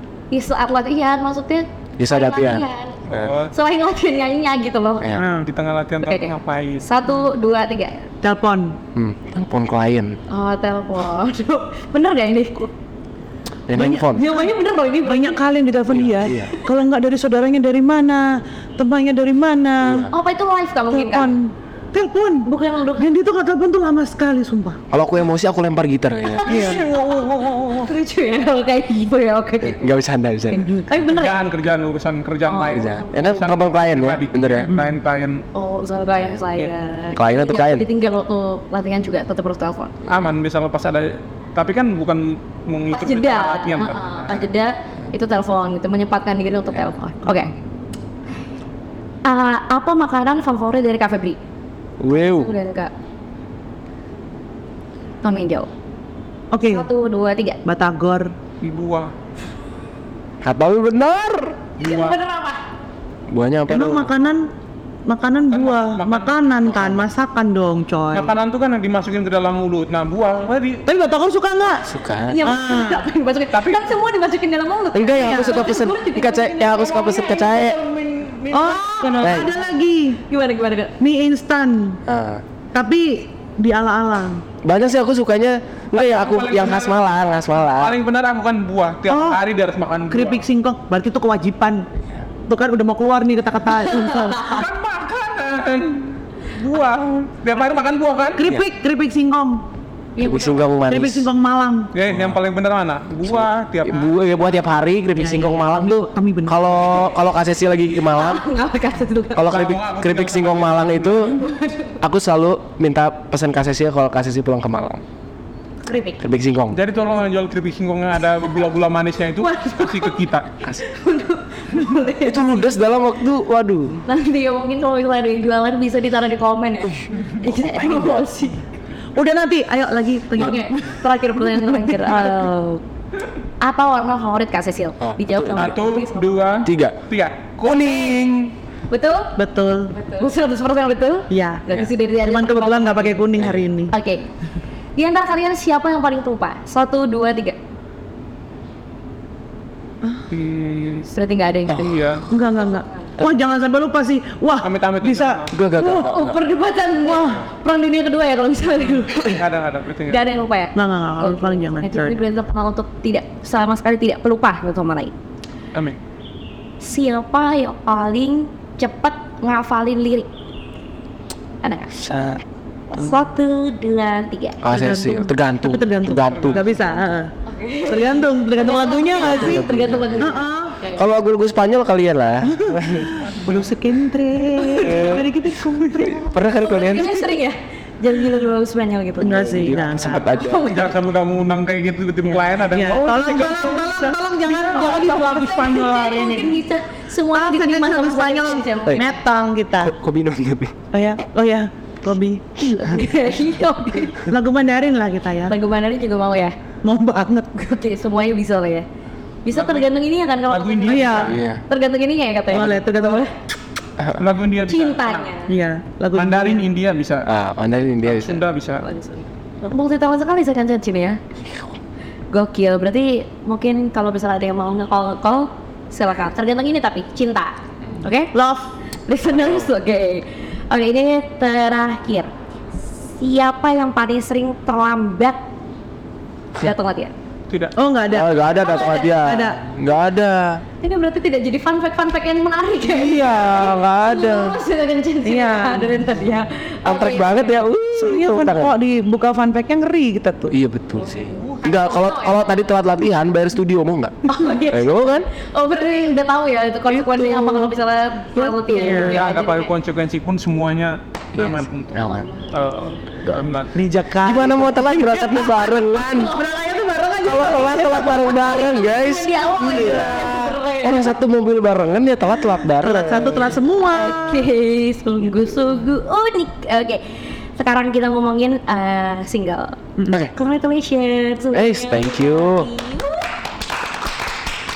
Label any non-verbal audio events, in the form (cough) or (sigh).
di saat latihan maksudnya di saat latihan Oh, selain latihan nyanyinya gitu loh ya Nah, di tengah latihan Oke, ya? tapi oke. ngapain? satu dua tiga telepon ya. hmm. telepon klien oh telepon (laughs) Aduh, bener gak ini dan handphone jawabannya bener loh ini Ya, banyak kali yang ditelepon dia iya. kalau nggak dari saudaranya dari mana temannya dari mana oh apa itu live kan mungkin kan telepon telepon Iya. bukan yang dia tuh nggak telepon tuh lama sekali sumpah kalau aku emosi aku lempar gitar kayaknya Iya. lucu ya kalau kayak gitu ya oke nggak bisa anda bisa tapi bener ya Kerjaan kerjaan urusan kerjaan lain. iya. bisa ya kan telepon klien ya bener ya Klien klien oh salah yang saya Iya. Klien atau klien? ditinggal waktu latihan juga tetap harus telepon aman bisa lepas ada tapi kan bukan pas mengikuti jeda latihan kan. Heeh, pas jeda itu telepon gitu menyempatkan diri untuk Iya. telepon oke Ah, apa makanan favorit dari Cafe Bri? wow Udah kak Tommy jauh oke Iya. Satu, dua, tiga batagor Ibu wah. kata bener Buah. Iya, Bener apa? buahnya apa emang dong makanan makanan buah makan- makanan kan masakan dong coy Makanan tuh kan yang dimasukin ke dalam mulut. Nah, buah tadi tapi batagor suka nggak suka Iya, (laughs) nggak pengen masukin Tapi kan semua dimasukin dalam mulut enggak yang aku suka pesen kacang yang aku suka pesen kacang oh Baik. ada lagi Gimana, gimana, gimana? mie instan tapi di ala-ala Ah. banyak sih aku sukanya enggak yang aku yang khas Malang khas Malang paling benar aku kan buah. Tiap Oh. hari dia harus makan buah. keripik singkong berarti itu kewajiban itu kan udah mau keluar nih kata-kata (laughs) Kan makanan. Buah. Tiap hari makan buah kan? keripik keripik singkong Ya. Iya, keripik singkong keripik manis singkong Malang Oke, yang paling benar mana? Buah tiap Ya, buah ya buah tiap hari keripik singkong Malang tuh Kami bener. kalau kalau KCC lagi ke Malang (laughs) Nggak kasih dulu kan kalau keripik Kalau aku keripik tinggal singkong Malang itu aku selalu minta pesan KCC kalau KCC pulang ke Malang Keripik keripik singkong Jadi tolong yang jual keripik singkong yang ada gula-gula manisnya itu kasih ke kita. itu ludes dalam waktu waduh Nanti ya mungkin kalau misalnya ada yang jualan bisa ditaruh di komen ya (laughs) Iya, emosi udah nanti ayo lagi lagi Oke, terakhir pertanyaan (laughs) terakhir Eh, Apa warna favorit Kak Cecil? Oh, Dijawab dong Satu, dua, tiga tiga. Kuning. Betul? betul Betul, 100% betul? ya Gak kasih dari dari cuman kebetulan nggak pakai kuning hari ini Oke. Di antara kalian siapa yang paling lupa? Satu, dua, tiga. Di- Berarti nggak ada yang oh. Iya. enggak enggak enggak wah jangan sampai lupa sih wah Amit-amit. bisa gak gak gak Oh, perdebatan wah perang dunia kedua ya kalau misalnya dulu. Iya. Kadang-kadang itu Gak ada yang lupa ya. nggak nggak nggak Oke. paling jangan Jadi Sorry. benar-benar pernah untuk tidak sama sekali tidak pelupa satu sama lain. Amin. Siapa yang paling cepat ngafalin lirik? Ada nggak? Sa- Hmm. Satu, dua, tiga. ACC tergantung Tapi tergantung. tergantung. Gak bisa. heeh. Tergantung, tergantung lagunya nggak sih? Tergantung lagunya. Heeh. Kalau lagu-lagu Spanyol kalian (laughs) lah. Belum sekendre. Dari kita kumbre. Pernah kan kalian? Kalian sering ya? Jangan bilang lagu Spanyol gitu. Enggak sih, enggak. Sempat Iya, aja. Jangan sampai kamu undang kayak gitu ke tim Iya. klien ada Ya, yang oh, tolong, tolong, tolong, tolong jangan jangan di lagu Spanyol hari ini. Mungkin bisa semua diterima sama Spanyol. Eh. Metong kita. Kok kok minum tapi. Oh ya, oh ya, Kobi. Iya, oke. Lagu Mandarin lah kita ya. Lagu Mandarin juga mau ya? Mau banget. Oke, semuanya bisa lah ya. Bisa tergantung ini ya kan kalau lagu India. Iya. Iya. tergantung ini ya katanya. Boleh, tergantung boleh. lagu India bisa. Cintanya. Iya, lagu Mandarin India bisa. Ah, Mandarin dia bisa. Sunda bisa. Iya, Multi tahun sekali saya kancan sini ya. Gokil. Berarti mungkin kalau misalnya ada yang mau nge-call nge-call silakan. Tergantung ini tapi cinta. Oke? Love. Listeners, oke. Oke, ini terakhir. Siapa yang paling sering terlambat datang latihan? Tidak. Oh, nggak ada. Ah, nggak ada kata dia. Ada. Nggak ada. Ini berarti tidak jadi fun fact fun fact yang menarik ya. Iya, nggak ada. Lurus ya kancan sini. Iya. Ada yang tadi ya. Antrek banget ya. Uh, Iya, tepuk kan tangan. kok dibuka fanpack-nya ngeri kita tuh. Iya betul sih. Enggak kalau kalau tadi telat latihan bayar studio mau (laughs) nggak? Oh, oke. Eh, ngomong kan? Oh berarti udah tahu ya itu konsekuensinya apa kalau misalnya penalti ya. Ya, Iya, nggak pakai konsekuensi pun semuanya aman untuk Aman. eh, dalam- Ninja Kai. Gimana mau telat gerakannya bareng kan? Berlayar tuh bareng aja. gitu. Kalau telat telat bareng bareng guys. Iya. Di Iya, oh, awal ya. Orang satu mobil barengan ya telat telat Telat bareng. Iya. satu, telat semua. Oke, sungguh-sungguh unik. Oke, sekarang kita ngomongin eh, single. Oke. Congratulations. Hey, thank you.